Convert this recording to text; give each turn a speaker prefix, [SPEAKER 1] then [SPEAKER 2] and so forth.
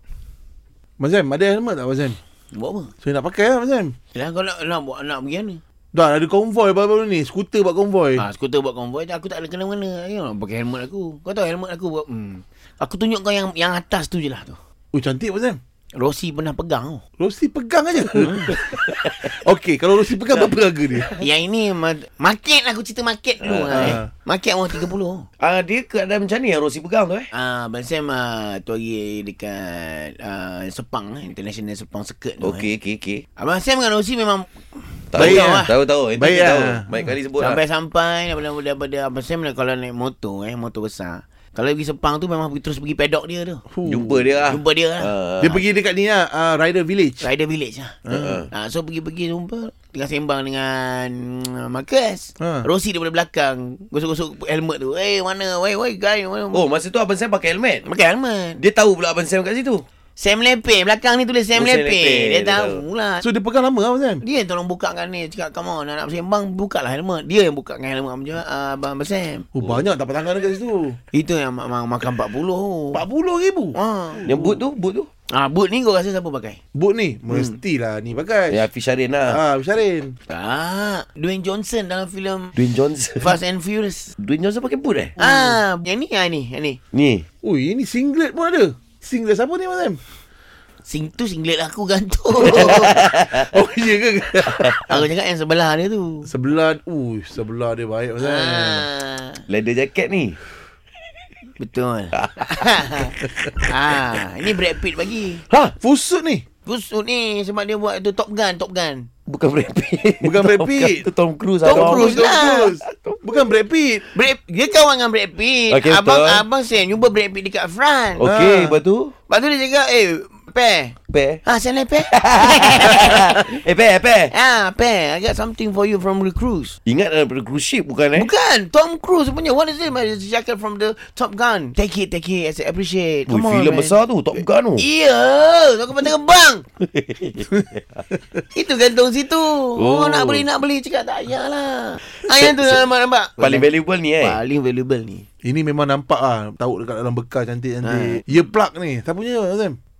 [SPEAKER 1] Mazem, ada helmet tak Mazem?
[SPEAKER 2] Buat apa?
[SPEAKER 1] Saya nak pakai lah Mazem.
[SPEAKER 2] Yalah kau nak, nak buat nak pergi mana?
[SPEAKER 1] Dah ada konvoi baru-baru ni. Skuter buat konvoi.
[SPEAKER 2] Ha, skuter buat konvoi aku tak ada kena mana. You know, pakai helmet aku. Kau tahu helmet aku buat hmm. Aku tunjuk kau yang yang atas tu je lah tu.
[SPEAKER 1] Oh cantik Mazem.
[SPEAKER 2] Rossi pernah pegang tau.
[SPEAKER 1] Rosi pegang aja. Okey, kalau Rosi pegang berapa harga dia?
[SPEAKER 2] Yang ini ma- market lah, aku cerita market dulu.
[SPEAKER 1] Eh. Ah,
[SPEAKER 2] ha, eh.
[SPEAKER 1] ah.
[SPEAKER 2] Market orang 30.
[SPEAKER 3] Ah, dia keadaan macam ni yang Rosi pegang tu eh?
[SPEAKER 2] Ah, uh, Abang Sam uh, tu hari dekat uh, Sepang eh, International Sepang Circuit tu eh.
[SPEAKER 3] Okey, okey, okey.
[SPEAKER 2] Abang Sam dengan Rosi memang
[SPEAKER 3] Tahu
[SPEAKER 1] Baik
[SPEAKER 3] tahu
[SPEAKER 1] lah.
[SPEAKER 3] Tahu tahu. Itu
[SPEAKER 1] Baik
[SPEAKER 3] Baik
[SPEAKER 1] lah.
[SPEAKER 3] tahu. Baik kali sebut lah.
[SPEAKER 2] sampai-sampai daripada, daripada Abang Sam lah kalau naik motor eh Motor besar Kalau pergi Sepang tu memang pergi, terus pergi pedok dia tu
[SPEAKER 1] Fuh.
[SPEAKER 3] Jumpa dia lah.
[SPEAKER 2] Jumpa dia lah
[SPEAKER 3] Ah.
[SPEAKER 1] Dia pergi dekat ni lah, uh, Rider Village.
[SPEAKER 2] Rider Village lah
[SPEAKER 3] Ah.
[SPEAKER 2] Ah, So pergi-pergi jumpa Tengah sembang dengan uh, Marcus
[SPEAKER 3] Ha.
[SPEAKER 1] Ah.
[SPEAKER 2] Rosi daripada belakang Gosok-gosok helmet tu Eh hey, mana Why why guy mana?
[SPEAKER 3] Oh, masa tu Abang Sam pakai helmet.
[SPEAKER 2] Pakai helmet
[SPEAKER 3] Dia tahu pula Abang Sam kat situ.
[SPEAKER 2] Sam Lepe Belakang ni tulis Sam
[SPEAKER 3] Oh, Sam Lepe.
[SPEAKER 2] Lepe Dia
[SPEAKER 3] Dia
[SPEAKER 2] tahu lah
[SPEAKER 1] So dia pegang lama lah Mazem.
[SPEAKER 2] Dia yang tolong buka kan ni Cakap come on Nak sembang Buka lah helmet Dia yang buka dengan helmet Abang, Jo- ah, Abang Sam
[SPEAKER 1] Oh, banyak tak tangan dekat situ.
[SPEAKER 2] Itu yang mak- mak- makan 40
[SPEAKER 1] RM40,000.
[SPEAKER 2] ah.
[SPEAKER 3] Yang boot tu, boot tu.
[SPEAKER 2] ah, Boot ni kau rasa siapa pakai?
[SPEAKER 1] Boot ni mestilah ni pakai.
[SPEAKER 3] Ya, Fisharin lah.
[SPEAKER 1] Ah, Bisharin.
[SPEAKER 2] Tak Dwayne Johnson dalam filem
[SPEAKER 3] Dwayne Johnson.
[SPEAKER 2] Fast and Furious
[SPEAKER 3] Dwayne Johnson pakai boot eh?
[SPEAKER 2] Ah, yang ni, yang ni, yang ni.
[SPEAKER 3] Ni.
[SPEAKER 1] Ui, ini singlet pun ada. Singlet siapa ni Mazem?
[SPEAKER 2] Sing tu singlet aku gantung.
[SPEAKER 1] Oh, iya ke?
[SPEAKER 2] aku cakap yang sebelah dia tu.
[SPEAKER 1] sebelah, ui, sebelah dia baik Mazem.
[SPEAKER 2] Ah,
[SPEAKER 3] Leather jacket ni.
[SPEAKER 2] betul. ah, ini Brad Pitt bagi.
[SPEAKER 1] Ha, full suit ni.
[SPEAKER 2] Kusut ni sebab dia buat tu Top Gun, Top Gun.
[SPEAKER 3] Bukan Brad Pitt.
[SPEAKER 1] Bukan Brad Pitt.
[SPEAKER 3] Tom, Tom Cruise.
[SPEAKER 2] Tom
[SPEAKER 3] abang.
[SPEAKER 2] Cruise.
[SPEAKER 1] Tom
[SPEAKER 2] lah.
[SPEAKER 1] Cruise. Bukan Brad Pitt.
[SPEAKER 2] Brad, dia kawan dengan Brad Pitt.
[SPEAKER 3] Okey,
[SPEAKER 2] abang
[SPEAKER 3] betul.
[SPEAKER 2] abang Sam jumpa Brad Pitt dekat front. Okay.
[SPEAKER 3] Okey,
[SPEAKER 1] Ah.
[SPEAKER 3] lepas tu.
[SPEAKER 2] Lepas tu dia cakap, "Eh, Peh.
[SPEAKER 3] Pair.
[SPEAKER 2] Ha, sana Peh.
[SPEAKER 3] eh, pair, pair.
[SPEAKER 2] ah, Peh, I got something for you from the cruise."
[SPEAKER 3] Ingat daripada cruise ship bukan eh?
[SPEAKER 2] Bukan Tom Cruise punya What is it man? It's a jacket from the Top Gun Take it Take it I said, appreciate
[SPEAKER 3] Wih,
[SPEAKER 2] Come on
[SPEAKER 3] filem
[SPEAKER 2] man.
[SPEAKER 3] besar tu. Top Gun tu.
[SPEAKER 2] Iya Kau kepala terbang Itu gantung situ
[SPEAKER 3] Oh.
[SPEAKER 2] oh. nak beli nak beli Cakap tak payahlah ah, Yang tu nampak, nampak
[SPEAKER 3] Paling valuable ni eh.
[SPEAKER 2] Paling valuable ni
[SPEAKER 1] Ini memang nampak ah tahu dekat dalam bekas
[SPEAKER 3] Ha.
[SPEAKER 1] cantik-cantik. Ear plug ni. Siapa punya Mazem?